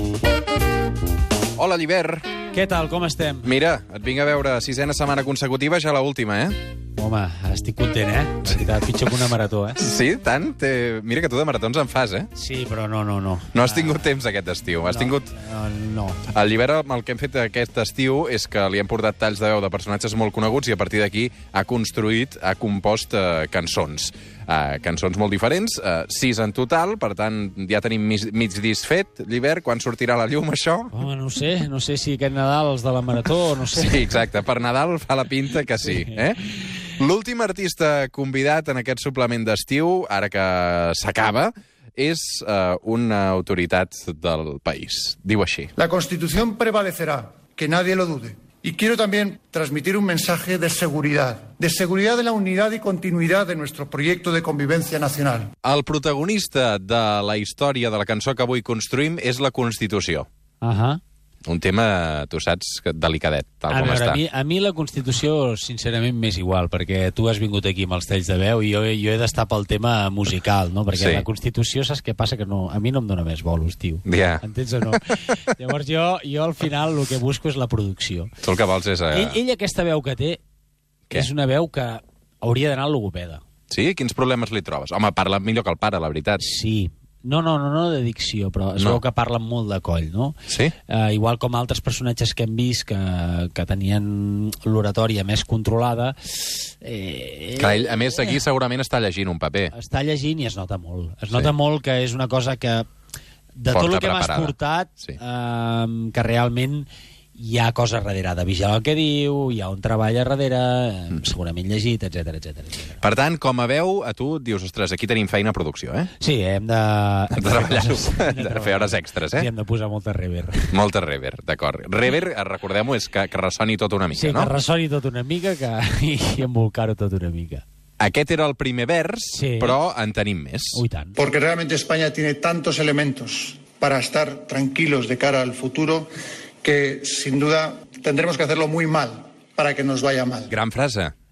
Hola, Llibert. Què tal, com estem? Mira, et vinc a veure sisena setmana consecutiva, ja la última, eh? Home, estic content, eh? La veritat, pitjor que una marató, eh? Sí, tant? Té... Mira que tu de maratons en fas, eh? Sí, però no, no, no. No has tingut temps aquest estiu. Has no, tingut... No, no. El Llibert, el que hem fet aquest estiu és que li hem portat talls de veu de personatges molt coneguts i a partir d'aquí ha construït, ha compost eh, cançons. Eh, cançons molt diferents, eh, sis en total, per tant, ja tenim mig, mig disc fet. Llibert, quan sortirà a la llum, això? Home, no ho sé, no sé si aquest Nadal els de la marató, no sé. Sí, exacte. Per Nadal fa la pinta que sí. Eh? L'últim artista convidat en aquest suplement d'estiu, ara que s'acaba, és eh, una autoritat del país. Diu així. La Constitución prevalecerá, que nadie lo dude. Y quiero también transmitir un mensaje de seguridad, de seguridad de la unidad y continuidad de nuestro proyecto de convivencia nacional. El protagonista de la història de la cançó que avui construïm és la Constitució. Ahà. Un tema, tu saps, que delicadet, tal A com veure, està. a Ah, mi, a mi la Constitució, sincerament, m'és igual, perquè tu has vingut aquí amb els talls de veu i jo, jo he d'estar pel tema musical, no? Perquè Sí. la Constitució, saps què passa? Que no, a mi no em dóna més bolos, tio. Ja. Entens o no? Llavors jo, jo al final el que busco és la producció. Tu el que vols és... Eh... Ell, ell aquesta veu que té Què? Què? és una veu que hauria d'anar al logopeda. Sí? Quins problemes li trobes? Home, parla millor que el pare, la veritat. Sí. No, no, no, no de dicció, però No. es no. veu que parlen molt de coll, no? Sí? Eh, igual com altres personatges que hem vist que, que tenien l'oratòria més controlada, eh, Clar, ell, a més, aquí segurament està llegint un paper. està llegint i es nota molt. Es nota sí. molt que és una cosa que, de Forta tot el que m'has preparada. portat, Sí. sí. eh, que realment hi ha cosa darrere, de vigilar el que diu, hi ha un treball a darrere, eh, segurament llegit, etc etc. Per tant, com a veu, a tu dius, ostres, aquí tenim feina a producció, eh? Sí, hem de... De hem fer treballar-ho, coses, hem de fer hores extres, eh? Sí, hem de posar molta rever. Molta rever, d'acord. Rever, eh, recordem-ho, és que, que ressoni tot una mica, Sí, no? que ressoni tot una mica que... i embolcar-ho tot una mica. Aquest era el primer vers, Sí. però en tenim més. Ui, Oh, tant. Porque realmente España tiene tantos elementos para estar tranquilos de cara al futuro que sin duda tendremos que hacerlo muy mal para que nos vaya mal. Gran frase.